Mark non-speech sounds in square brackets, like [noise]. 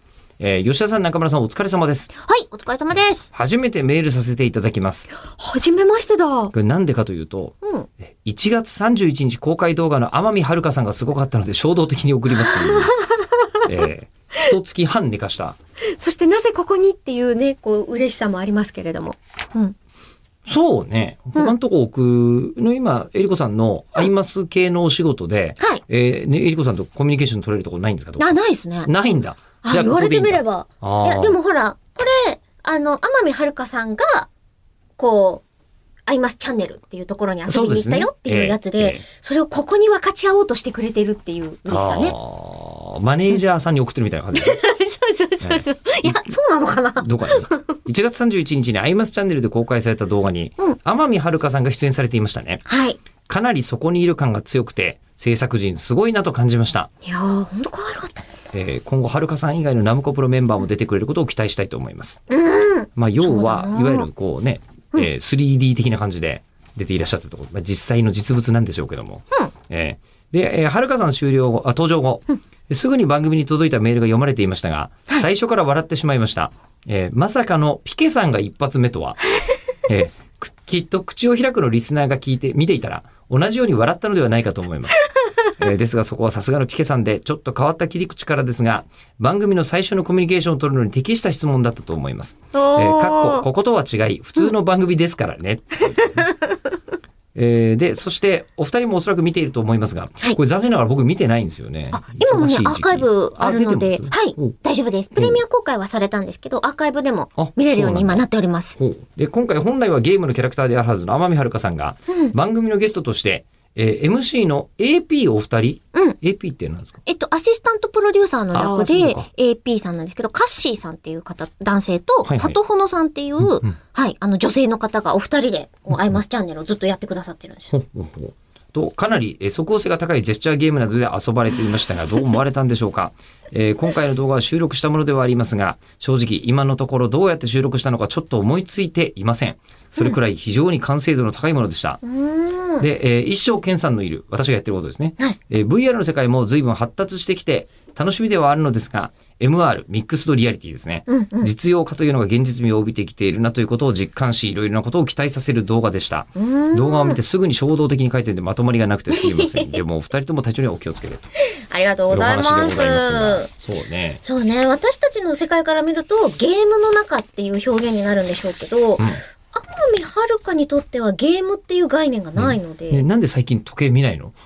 えー吉田さん、中村さん、お疲れ様です。はい、お疲れ様です。初めてメールさせていただきます。はじめましてだ。うん。これなんでかというと、え1月31日公開動画の天海遥さんがすごかったので衝動的に送りますという。 [laughs] えー、一月半寝かした。そしてなぜここにっていうね、こう、嬉しさもありますけれども。うん。そうね。他のとこ置くの今、えりこさんのアイマス系のお仕事で、はい。えーね、えりこさんとコミュニケーション取れるところないんですかどっかあ、ないですね。ないんだ。あ、言われてみれば。ば。あいーや、でもほら、これ、あの、天海遥さんが、こう、アイマスチャンネルっていうところに遊びに行ったよっていうやつで、そうですねそええええれをここに分かち合おうとしてくれてるっていう嬉しさね。あーマネージャーさんに送ってるみたいな感じ。そうそうそうそう。いや、そうなのかな。どうかね。1月31日にアイマスチャンネルで公開された動画に、うん天海遥さんが出演されていましたね。はい。かなりそこにいる感が強くて、制作陣すごいなと感じました。いやー、ほんと可愛かったもんえー今後、はるかさん以外のナムコプロメンバーも出てくれることを期待したいと思います。うん。まあ、要はそうだ、ないわゆるこうね、えー 3D 的な感じで出ていらっしゃったところ、まあ、実際の実物なんでしょうけども。うんえーで、えーはるかさん終了後、あ登場後、すぐに番組に届いたメールが読まれていましたが、最初から笑ってしまいました。えーまさかのピケさんが一発目とは。えーくきっと口を開くのリスナーが聞いて、見ていたら、同じように笑ったのではないかと思います。えーですがそこはさすがのピケさんで、ちょっと変わった切り口からですが、番組の最初のコミュニケーションを取るのに適した質問だったと思います。えおーーかっこ、こことは違い、普通の番組ですからね。 [laughs] えーで、そして、お二人もおそらく見ていると思いますが、はいこれ残念ながら僕見てないんですよね。あ今もね忙しい時期アーカイブあるので出てますはいお大丈夫です。プレミア公開はされたんですけど、アーカイブでもあ見れるようにそうな今んだなっております。ほうで今回本来はゲームのキャラクターであるはずの天海遥さんがうん番組のゲストとして、えー MC の AP お二人、うん AP って何ですかえっと、アシスタントプロデューサーのあ役ーそうでなのか、 AP さんなんですけど、カッシーさんっていう方、男性と、いはい里穂さんっていう、うんうんはい、あの女性の方がお二人で、こうアイマスチャンネルをずっとやってくださってるんですよ。ほうほうほう [laughs] とかなりえー即応性が高いジェスチャーゲームなどで遊ばれていましたがどう思われたんでしょうか、 [laughs] えー今回の動画は収録したものではありますが正直今のところどうやって収録したのかちょっと思いついていませんそれくらい非常に完成度の高いものでした、うーん。で、えー一生健さんのいる、私がやってることですね。はいえー VR の世界も随分発達してきて、楽しみではあるのですが、MR、ミックスドリアリティですね。うんうん。実用化というのが現実味を帯びてきているなということを実感し、いろいろなことを期待させる動画でした。うーん動画を見てすぐに衝動的に書いてるんでまとまりがなくてすみま [laughs] せん。でも、お二人とも体調にはお気をつけてとありがとういうごおざ話いでまございますがす。。そうね。そうね、私たちの世界から見ると、ゲームの中っていう表現になるんでしょうけど、天海遥にとってはゲームっていう概念がないので、ねなんで最近時計見ないのは